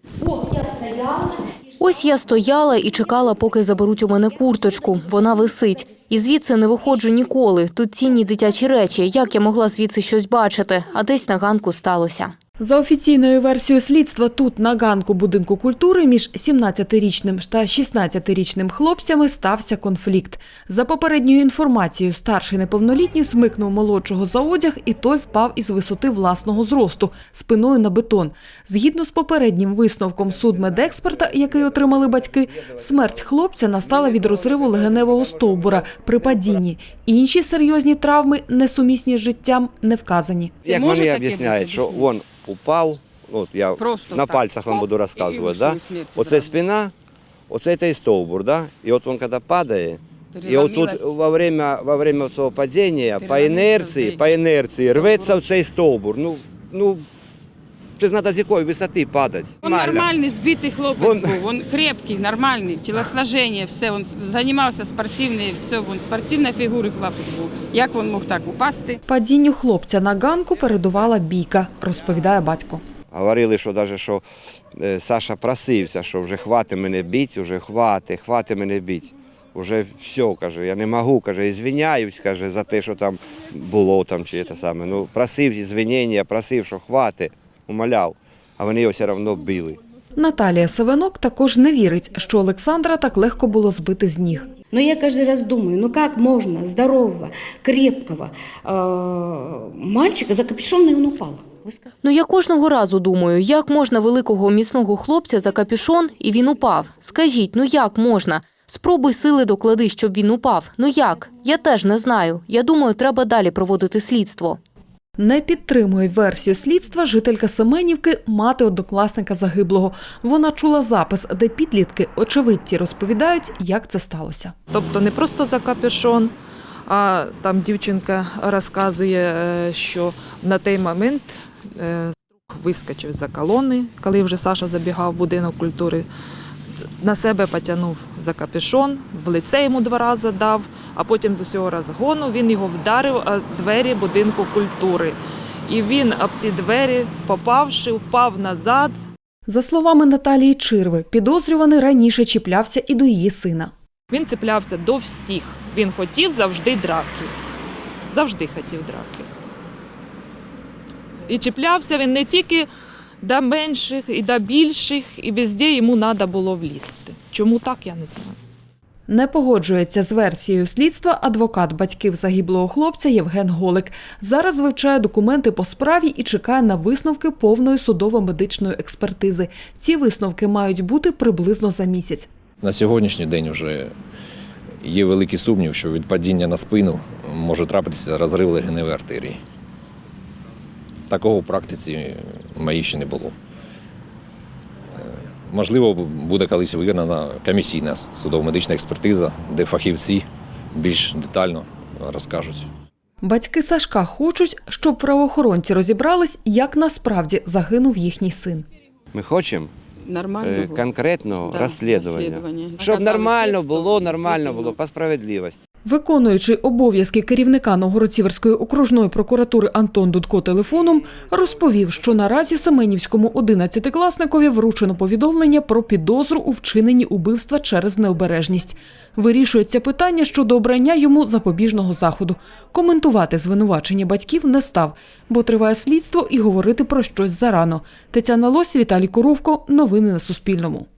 Ось я стояла і чекала, поки заберуть у мене курточку. Вона висить. І звідси не виходжу ніколи. Тут цінні дитячі речі. Як я могла звідси щось бачити? А десь на ганку сталося. За офіційною версією слідства, тут на ганку будинку культури між 17-річним та 16-річним хлопцями стався конфлікт. За попередньою інформацією, старший неповнолітній смикнув молодшого за одяг, і той впав із висоти власного зросту спиною на бетон. Згідно з попереднім висновком судмедексперта, який отримали батьки, смерть хлопця настала від розриву легеневого стовбура при падінні. Інші серйозні травми, несумісні з життям, не вказані. Як вони об'ясняють, що об'яснити? Упав, от я Просто на так. пальцях вам буду розказувати, да? Оце спина, оце той стовбур, да? І от він коли падає, і отут во время, во время цього падіння по інерції, по інерції рветься в цей стовбур. Ну, ну, це ж треба з якої висоти падати. Он нормальний, збитий хлопець Вон- був, він крепкий, нормальний, тілосложення, все, він займався спортивним, все, він спортивної фігури хлопець був. Як він мог так упасти? Падінню хлопця на ганку передувала бійка, розповідає батько. Говорили, що даже що е, Саша просився, що вже хвати мене бить, вже хвати, хвати мене бить. Уже все, каже, я не можу, каже, ізвиняюсь, каже, за те, що там було там чи те саме. Ну, просив ізвинення, просив, що хвати, умоляв, а вони його все одно били. Наталія Савинок також не вірить, що Олександра так легко було збити з ніг. Ну я кожен раз думаю, ну як можна здорового, крепкого е мальчика за капюшон і він упав. Ну я кожного разу думаю, як можна великого міцного хлопця за капюшон і він упав. Скажіть, ну як можна? Спробуй сили доклади, щоб він упав. Ну як? Я теж не знаю. Я думаю, треба далі проводити слідство. Не підтримує версію слідства жителька Семенівки, мати однокласника загиблого. Вона чула запис, де підлітки, очевидці, розповідають, як це сталося. Тобто не просто за капюшон, а там дівчинка розказує, е, що на той момент е, вискочив за колони, коли вже Саша забігав в будинок культури. На себе потягнув за капюшон, в лице йому два рази дав, а потім з усього розгону він його вдарив о двері будинку культури. І він об ці двері, попавши, впав назад, За словами Наталії Чирви, підозрюваний раніше чіплявся і до її сина. Він цеплявся до всіх. Він хотів завжди драки. Завжди хотів драки. І чіплявся він не тільки до менших, і до більших, і везде йому треба було влізти. Чому так, я не знаю. Не погоджується з версією слідства адвокат батьків загиблого хлопця Євген Голик. Зараз вивчає документи по справі і чекає на висновки повної судово-медичної експертизи. Ці висновки мають бути приблизно за місяць. На сьогоднішній день вже є великий сумнів, що від падіння на спину може трапитися розрив легеневої артерії. Такого в практиці моїй ще не було. Можливо, буде колись виконана комісійна судово-медична експертиза, де фахівці більш детально розкажуть. Батьки Сашка хочуть, щоб правоохоронці розібрались, як насправді загинув їхній син. Ми хочемо Нормально е, конкретного Да, розслідування. розслідування. Щоб нормально було, нормально було, по справедливості. Виконуючий обов'язки керівника Новгородсіверської окружної прокуратури Антон Дудко телефоном розповів, що наразі Семенівському 11-класникові вручено повідомлення про підозру у вчиненні убивства через необережність. Вирішується питання щодо обрання йому запобіжного заходу. Коментувати звинувачення батьків не став, бо триває слідство і говорити про щось зарано. Тетяна Лось, Віталій Коровко. Новини на Суспільному.